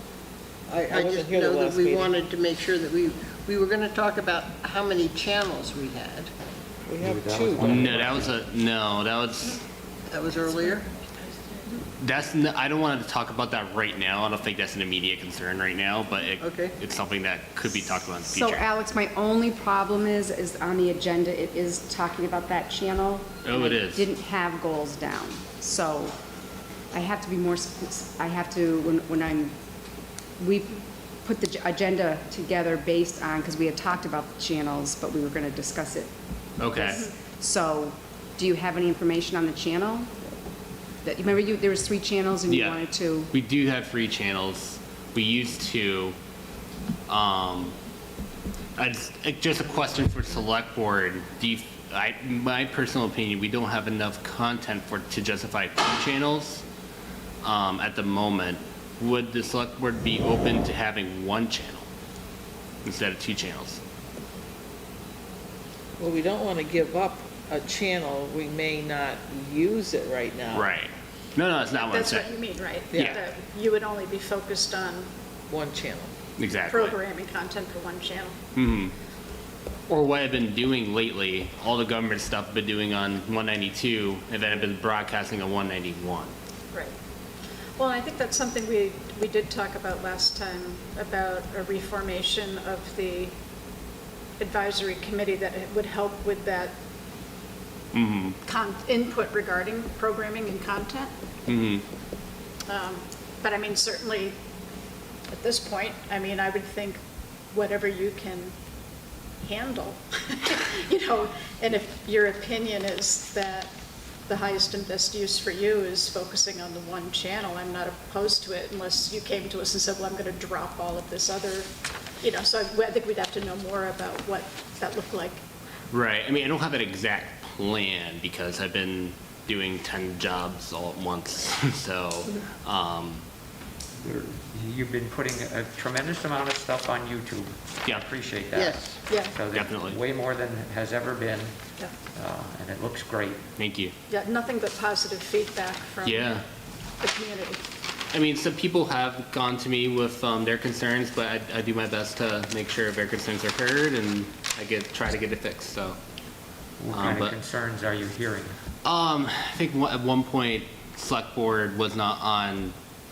I I, I wasn't just here the know that last we meeting. wanted to make sure that we, we were going to talk about how many channels we had. We Maybe have that was two. one. No, that was a, no, that was, That was earlier. that's, n- I don't want to talk about that right now. I don't think that's an immediate concern right now, but it, Okay. it's something that could be talked about in the So future. Alex, my only problem is, is on the agenda, it is talking about that channel. Oh, and it I is. Didn't have goals down, so I have to be more, sp- I have to, when, when I'm, we put the j- agenda together based on, because we had talked about the channels, but we were gonna discuss it. Mm-hmm. Okay. So, do you have any information on the channel? That, you remember you, there was three channels and you Yeah. wanted to, We do have three channels. We used to, um, I just, uh, just a question for select board. Do you, I, my personal opinion, we don't have enough content for, to justify two channels, um, at the moment. Would the select board be open to having one channel instead of two channels? Well, we don't want to give up a channel. We may not use it right now. Right. No, no, that's not what I'm That's what you saying. mean, right? Yeah. That You would only be focused on One channel. Exactly. programming content for one channel. or what I've been doing lately, all the government stuff I've been doing on 192, and then I've been broadcasting on 191. Right. Well, I think that's something we, we did talk about last time, about a reformation of the advisory committee that it would help with that con, input regarding programming and content. Um, But I mean, certainly, at this point, I mean, I would think whatever you can handle, you know, and if your opinion is that the highest and best use for you is focusing on the one channel, I'm not opposed to it unless you came to us and said, well, I'm going to drop all of this other, you know, so I I think we'd have to know more about what that looked like. Right. I mean, I don't have an exact plan because I've been doing 10 jobs all at once. so, um, You're- You've been putting a tremendous amount of stuff on YouTube. Yeah. Appreciate that. Yes. Yeah, So there's Definitely. Way more than has ever been, yeah, uh, and it looks great. thank you. yeah, nothing but positive feedback from Yeah. the community. I mean, some people have gone to me with um, their concerns, but I, I do my best to make sure their concerns are heard and I get try to get it fixed. So, What Um, kind but- of concerns are you hearing? Um, I think one- at one point, select board was not on,